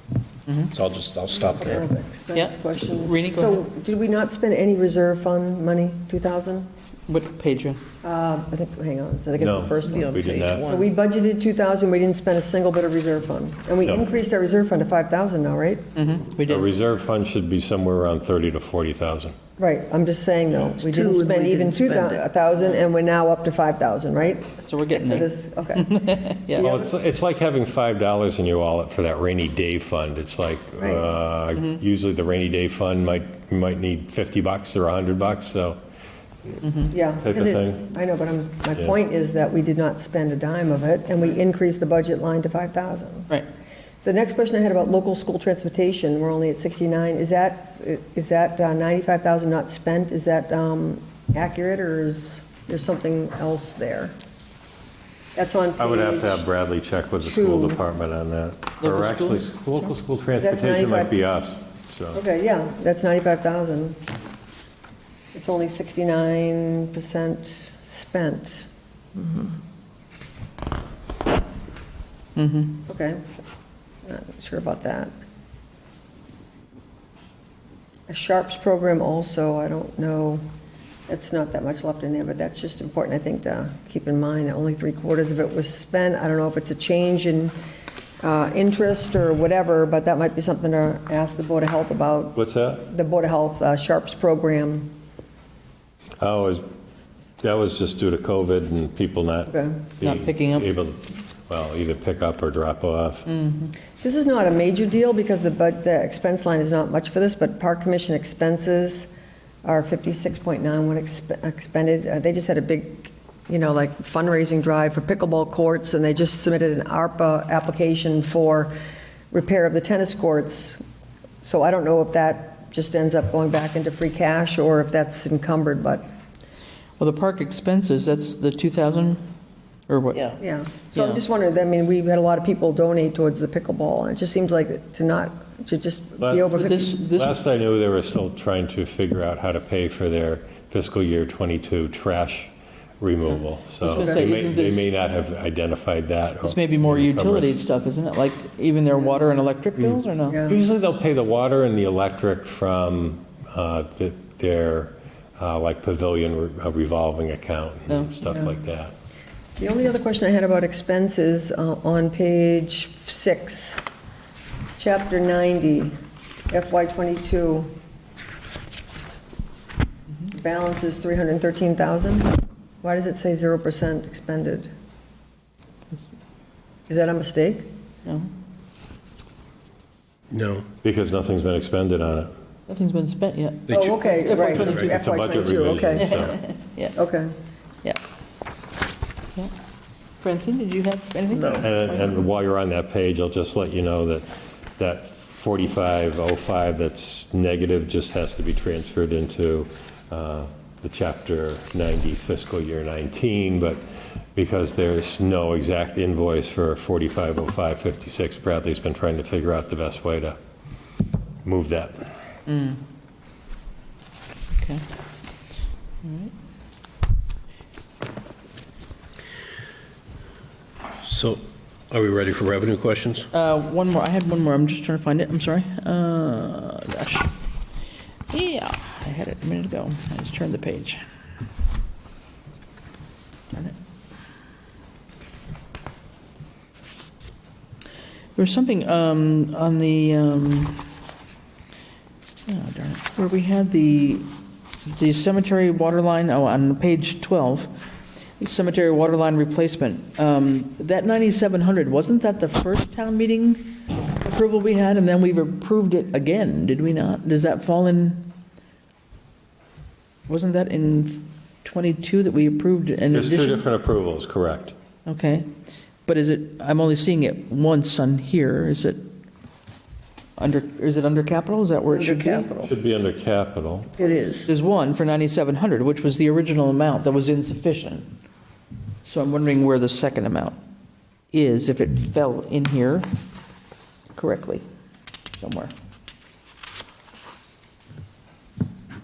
So I'll just, I'll stop there. Expense Yeah. questions. Rini, go So ahead. did we not spend any reserve fund money, 2,000? What page? you- Uh, I think, hang on, I think it's No, the first we one. did page not. one. So we budgeted 2,000, we didn't spend a single bit of reserve fund. And we No. increased our reserve fund to 5,000 now, right? We A did. reserve fund should be somewhere around 30 to 40,000. Right, I'm just saying though, two we didn't and we spend even didn't spend it. 2,000 and we're now up to 5,000, right? So we're getting For there. this, okay. Mm-hmm. Yeah. Well, it's, it's like having $5 in your wallet for that rainy day fund. It's like, Right. uh, usually the rainy day fund might, you might need 50 bucks or 100 bucks, so Yeah. type of thing. I know, but I'm, my Yeah. point is that we did not spend a dime of it, and we increased the budget line to 5,000. Right. The next question I had about local school transportation, we're only at 69, is that, is that uh, 95,000 not spent? Is that um, accurate, or is there something else there? That's on page... I would have to have Bradley check with the school two. department on that. Local Or actually, schools? local school transportation 95. might be us, so. Okay, yeah, that's 95,000. It's only 69% spent. Mm-hmm. Okay, not sure about that. A Sharps program also, I don't know, it's not that much left in there, but that's just important, I think, to keep in mind. Only three quarters of it was spent. I don't know if it's a change in uh, interest or whatever, but that might be something to ask the Board of Health about, What's that? the Board of Health uh, Sharps program. Oh, is, that was just due to COVID and people not. Okay. Not being picking up. Able, well, either pick up or drop off. This is not a major deal because the, but the expense line is not much for this, but park commission expenses are 56.91 exp- expended. Uh, They just had a big, you know, like fundraising drive for pickleball courts, and they just submitted an ARPA application for repair of the tennis courts. So I don't know if that just ends up going back into free cash or if that's encumbered, but, Well, the park expenses, that's the 2,000 or what? Yeah. yeah. So Yeah. I'm just wondering, I mean, we had a lot of people donate towards the pickleball, and it just seems like to not, to just But- be over 50. This, this, Last I knew, they were still trying to figure out how to pay for their fiscal year '22 trash removal, so gonna they say, may, isn't they this- may not have identified that. this or may be more encumbrance. utility stuff, isn't it? Like even their water and electric bills or no? Yeah. Usually they'll pay the water and the electric from uh, th- their, uh, like pavilion re- uh, revolving account Oh, and stuff like that. The only other question I had about expenses, uh, on page six, chapter 90, FY '22, balance is 313,000. Why does it say 0% expended? Is that a mistake? No, No. Because nothing's been expended on it. nothing's been spent yet. They Oh, cho- okay, FY right. '22. It's a FY budget '22, revision, Okay, so. Yeah, okay. yeah. Yeah. Francine, did you have anything? No. And and while you're on that page, I'll just let you know that that 4505 that's negative just has to be transferred into uh, the Chapter 90 fiscal year 19, but because there's no exact invoice for 450556, Bradley's been trying to figure out the best way to move that. Okay. All right. So are we ready for revenue questions? Uh, One more, I had one more, I'm just trying to find it, I'm sorry. Uh, Gosh. Yeah, I had it a minute ago, I just turned the page. Darn it. There was something um, on the, um, oh darn it, where we had the, the cemetery water line, oh, on page 12, the cemetery water line replacement. Um, That 9,700, wasn't that the first town meeting approval we had, and then we've approved it again, did we not? Does that fall in, wasn't that in 22 that we approved an There's two addition? different approvals, correct? Okay, but is it, I'm only seeing it once on here, is it under, is it under capital, is that where it Under should be? capital, Should be under capital. it is. There's one for 9,700, which was the original amount that was insufficient. So I'm wondering where the second amount is, if it fell in here correctly, somewhere.